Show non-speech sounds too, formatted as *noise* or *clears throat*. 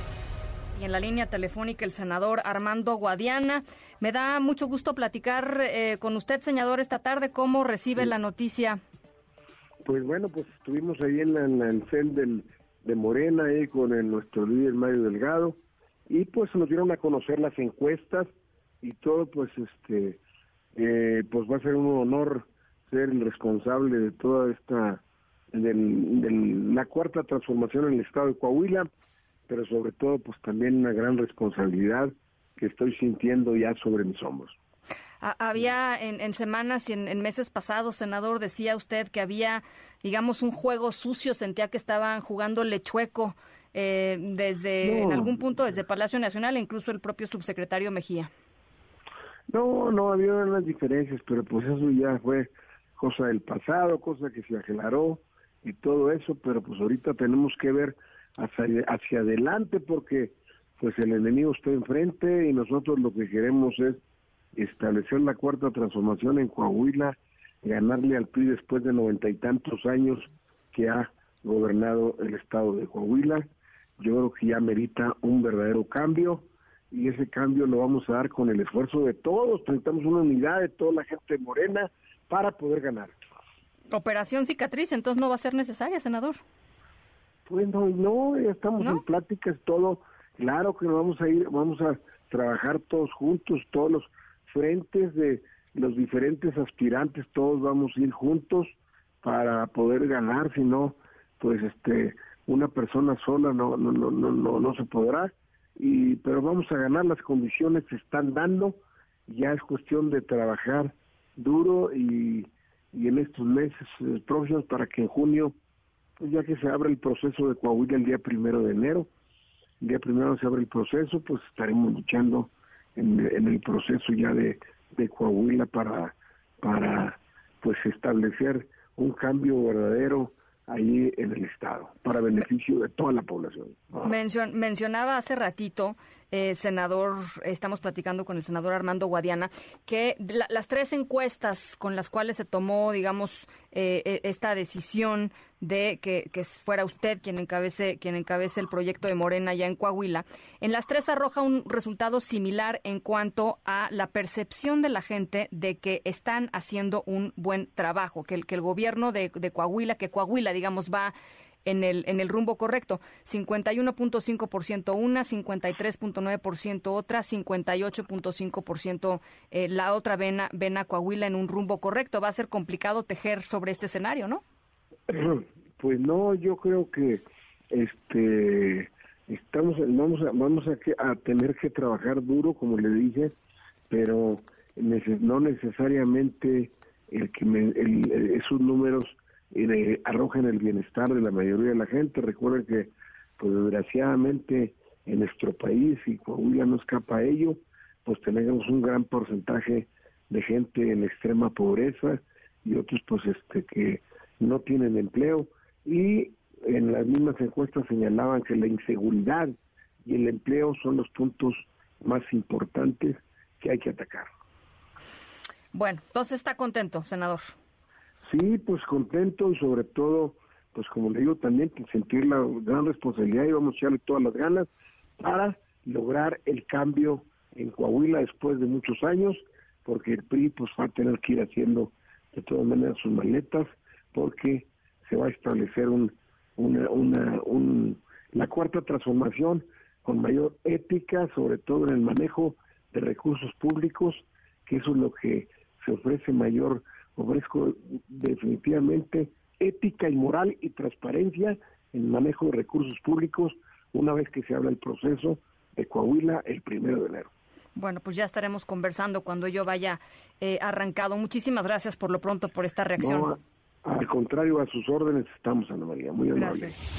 Y en la línea telefónica el senador Armando Guadiana. Me da mucho gusto platicar eh, con usted, senador, esta tarde. ¿Cómo recibe la noticia? Pues bueno, pues estuvimos ahí en, la, el CEL del, de Morena, ahí con nuestro líder Mario Delgado, y pues nos dieron a conocer las encuestas y todo, pues este, eh, pues va a ser un honor ser el responsable de toda esta, de la cuarta transformación en el estado de Coahuila, pero sobre todo pues también una gran responsabilidad que estoy sintiendo ya sobre mis hombros. Había en, semanas y en, meses pasados, senador, decía usted que había, digamos, un juego sucio, sentía que estaban jugando lechueco eh, desde, en algún punto, desde Palacio Nacional, incluso el propio subsecretario Mejía. No, no, había unas diferencias, pero pues eso ya fue cosa del pasado, cosa que se aclaró y todo eso, pero pues ahorita tenemos que ver hacia, hacia adelante porque pues el enemigo está enfrente y nosotros lo que queremos es establecer la cuarta transformación en Coahuila, ganarle al PRI después de noventa y tantos años que ha gobernado el estado de Coahuila. Yo creo que ya merita un verdadero cambio y ese cambio lo vamos a dar con el esfuerzo de todos. Necesitamos una unidad de toda la gente morena para poder ganar. Operación cicatriz, entonces no va a ser necesaria, senador. Pues no, no, estamos en pláticas todo. Claro que nos vamos a ir, vamos a trabajar todos juntos, todos los frentes de los diferentes aspirantes, todos vamos a ir juntos para poder ganar, si no, pues este, una persona sola no, no, no, no, no, no se podrá. Y, pero vamos a ganar, las condiciones se están dando, ya es cuestión de trabajar duro y, en estos meses eh, próximos para que en junio, pues ya que se abre el proceso de Coahuila el día primero de enero, el día primero se abre el proceso, pues estaremos luchando en, el proceso ya de, de Coahuila para, para pues establecer un cambio verdadero ahí en el Estado, para beneficio de toda la población. mencionaba hace ratito, eh, senador, estamos platicando con el senador Armando Guadiana, que las tres encuestas con las cuales se tomó, digamos, eh, e, esta decisión de que, fuera usted quien encabece, quien encabece el proyecto de Morena ya en Coahuila, en las tres arroja un resultado similar en cuanto a la percepción de la gente de que están haciendo un buen trabajo, que el, que el gobierno de, de Coahuila, que Coahuila, digamos, va en el, en el rumbo correcto. 51.5% una, 53.9% otra, 58.5% eh, la otra vena, vena Coahuila en un rumbo correcto. Va a ser complicado tejer sobre este escenario, ¿no? *clears throat* Pues no, yo creo que este estamos vamos a vamos a, tener que trabajar duro como le dije pero no necesariamente el que esos números eh, arrojen el bienestar de la mayoría de la gente recuerden que pues desgraciadamente en nuestro país y Coahuila no escapa a ello pues tenemos un gran porcentaje de gente en extrema pobreza y otros pues este que no tienen empleo y en las mismas encuestas señalaban que la inseguridad y el empleo son los puntos más importantes que hay que atacar. Bueno, entonces está contento, senador. Sí, pues contento y sobre todo, pues como le digo también, sentir la gran responsabilidad y vamos a echarle todas las ganas para lograr el cambio en Coahuila después de muchos años, porque el PRI pues va a tener que ir haciendo de todas maneras sus maletas porque se va a establecer un, una, una, un, la cuarta transformación con mayor ética, sobre todo en el manejo de recursos públicos, que eso es lo que se ofrece mayor, ofrezco definitivamente ética y moral y transparencia en el manejo de recursos públicos una vez que se habla el proceso de Coahuila el primero de enero. Bueno, pues ya estaremos conversando cuando yo vaya eh, arrancado. Muchísimas gracias por lo pronto por esta reacción. Al contrario, a sus órdenes estamos, Ana María. Muy amable.